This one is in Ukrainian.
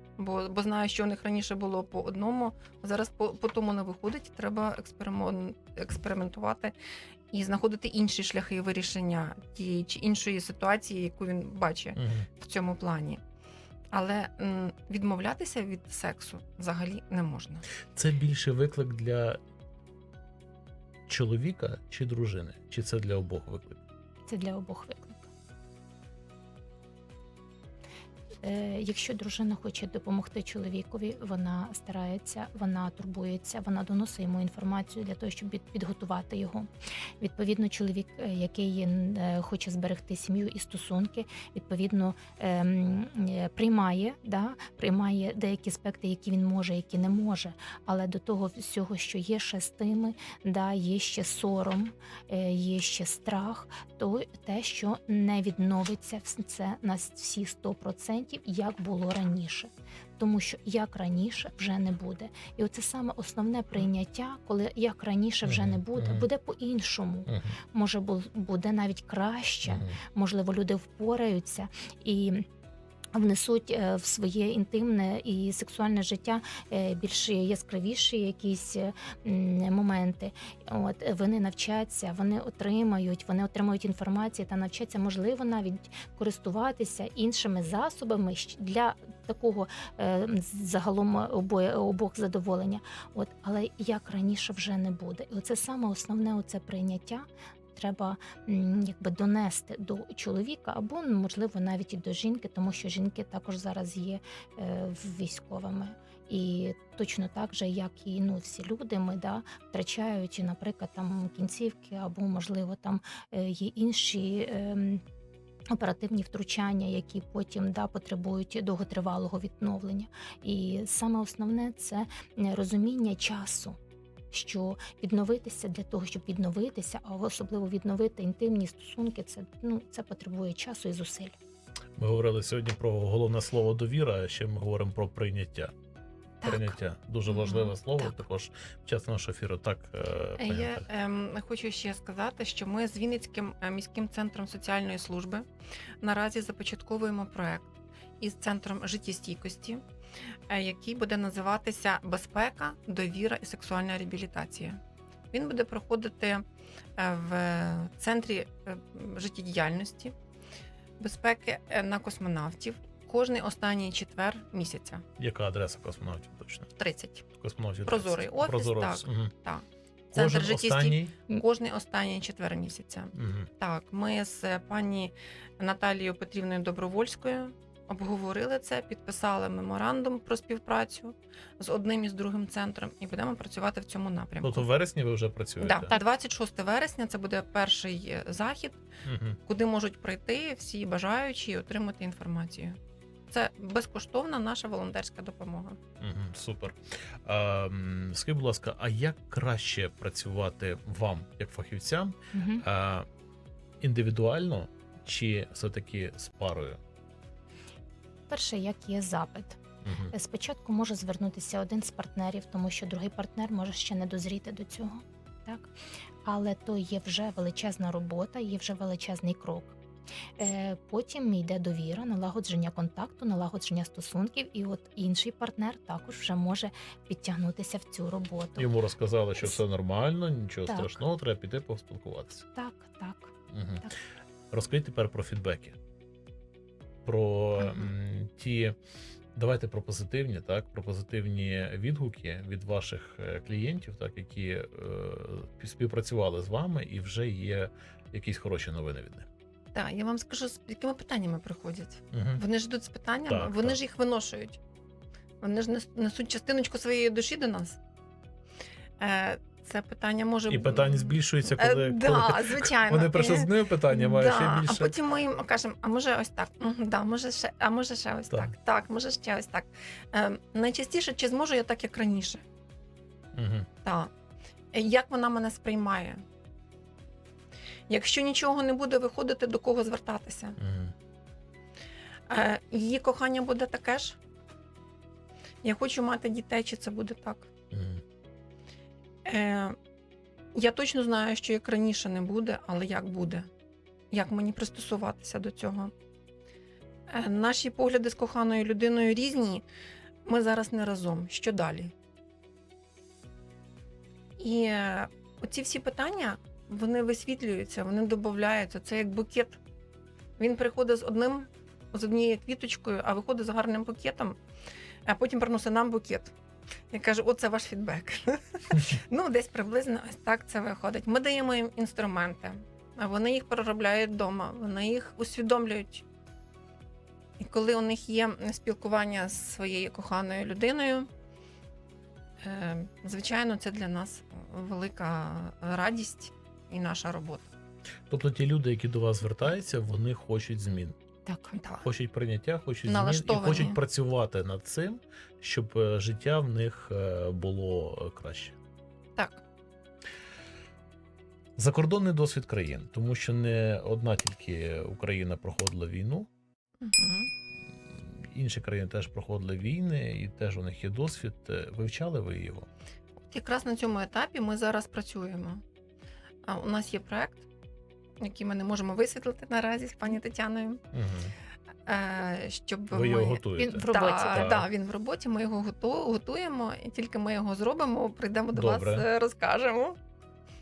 бо, бо знає, що у них раніше було по одному, а зараз по, по тому не виходить. Треба експериментувати і знаходити інші шляхи вирішення тієї чи іншої ситуації, яку він бачить Мгм. в цьому плані. Але відмовлятися від сексу взагалі не можна. Це більше виклик для чоловіка чи дружини? Чи це для обох виклик? Це для обох виклик. Якщо дружина хоче допомогти чоловікові, вона старається, вона турбується, вона доносить йому інформацію для того, щоб підготувати його. Відповідно, чоловік, е, який е, хоче зберегти сім'ю і стосунки, відповідно ем, е, приймає, да, приймає деякі аспекти, які він може, які не може. Але до того всього, що є ще з тими, да, є ще сором, е, є ще страх, то те, що не відновиться це на всі 100%, як було раніше. Тому що як раніше вже не буде. І оце саме основне прийняття, коли як раніше вже не буде, буде по-іншому. Може, бу- буде навіть краще можливо, люди впораються і. Внесуть е, в своє інтимне і сексуальне життя е, більш яскравіші якісь е, моменти. От вони навчаться, вони отримають, вони отримують інформацію та навчаться, можливо, навіть користуватися іншими засобами для такого загалом обоє обох задоволення. От, але як раніше вже не буде. І оце саме основне оце прийняття. Треба якби донести до чоловіка або можливо навіть і до жінки, тому що жінки також зараз є е, військовими. І точно так же, як і ну всі люди, ми да втрачають, наприклад, там кінцівки, або можливо там е, є інші. ем, Оперативні втручання, які потім да потребують довготривалого відновлення, і саме основне це розуміння часу, що відновитися для того, щоб відновитися, а особливо відновити інтимні стосунки, це ну це потребує часу і зусиль. Ми говорили сьогодні про головне слово довіра, а ще ми говоримо про прийняття. Так. Прийняття дуже важливе слово. так. Також під час нашого ефіру. Так, е, Я Наталя. ем, хочу ще сказати, що ми з Вінницьким е, міським центром соціальної служби наразі започатковуємо проект із центром життєстійкості, е, який буде називатися Безпека, довіра і сексуальна реабілітація. Він буде проходити е, в центрі е, життєдіяльності, безпеки е, на космонавтів кожний останній четвер місяця, Яка адреса космонавтів точно? 30. Космонавтів Прозорий офіс, Прозорий так. офіс. Мгм. Так. Центр Кожен останній. Кожний останній четвер місяця. Мгм. Так, ми з пані Наталією Петрівною Добровольською обговорили це, підписали меморандум про співпрацю з одним і з другим центром, і будемо працювати в цьому напрямку. Тобто в вересні ви вже працюєте? Да, 26 вересня це буде перший е, захід, Мгм. куди можуть прийти всі бажаючі і отримати інформацію. Це безкоштовна наша волонтерська допомога. Мгм, Супер. А, скажіть, будь ласка, а як краще працювати вам, як фахівцям, Угу. а, індивідуально чи все-таки з парою? Перше, як є запит. Мгм. Спочатку може звернутися один з партнерів, тому що другий партнер може ще не дозріти до цього. Так? Але то є вже величезна робота, є вже величезний крок. Е, Потім йде довіра, налагодження контакту, налагодження стосунків, і от інший партнер також вже може підтягнутися в цю роботу. Йому розказали, що все нормально, нічого Так. страшного, треба піти поспілкуватися. Так, так. Мгм. Так. Розкажіть тепер про фідбеки. Про Мгм. Ті. Давайте про позитивні, так, про позитивні відгуки від ваших е, клієнтів, так, які е, співпрацювали з вами, і вже є якісь хороші новини від них. Так, я вам скажу, з якими питаннями приходять. Угу. Вони ж йдуть з питаннями, Так, вони так. ж їх виношують. Вони ж несуть частиночку своєї душі до нас. Е, Це питання може І питання збільшується, Е, коли, да, коли звичайно. вони прийшли з Е, одним питанням, а да, ще більше. А потім ми їм кажемо, а може ось так, да, може ще, а може ще ось Так. так. так, може ще ось так. Е, найчастіше, чи зможу я так, як раніше? Угу. Так. Е, Як вона мене сприймає? Якщо нічого не буде виходити, до кого звертатися? Угу. Е, Її кохання буде таке ж? Я хочу мати дітей, чи це буде так. Е, я точно знаю, що як раніше не буде, але як буде? Як мені пристосуватися до цього? Е, наші погляди з коханою людиною різні. Ми зараз не разом. Що далі? І е, оці всі питання вони висвітлюються, вони додаються. Це як букет. Він приходить з одним, з однією квіточкою, а виходить з гарним букетом, а потім приносить нам букет. Я кажу, оце ваш фідбек. ну, десь приблизно ось так це виходить. Ми даємо їм інструменти, а вони їх переробляють вдома, вони їх усвідомлюють. І коли у них є спілкування з своєю коханою людиною, е, звичайно, це для нас велика радість і наша робота. Тобто ті люди, які до вас звертаються, вони хочуть змін. Так. Так. Хочуть прийняття, хочуть змін і хочуть працювати над цим, щоб е, життя в них е, було краще. так. Закордонний досвід країн, тому що не одна тільки Україна проходила війну, Мгм. інші країни теж проходили війни, і теж у них є досвід. Е, Вивчали ви його? От якраз на цьому етапі ми зараз працюємо. У нас є проект, який ми не можемо висвітлити наразі з пані Тетяною. Угу. Щоб Ви його ми... готуєте? Він В роботі, да, так. да, він в роботі. Ми його готуємо, і тільки ми його зробимо, прийдемо до Добре. вас, е, розкажемо.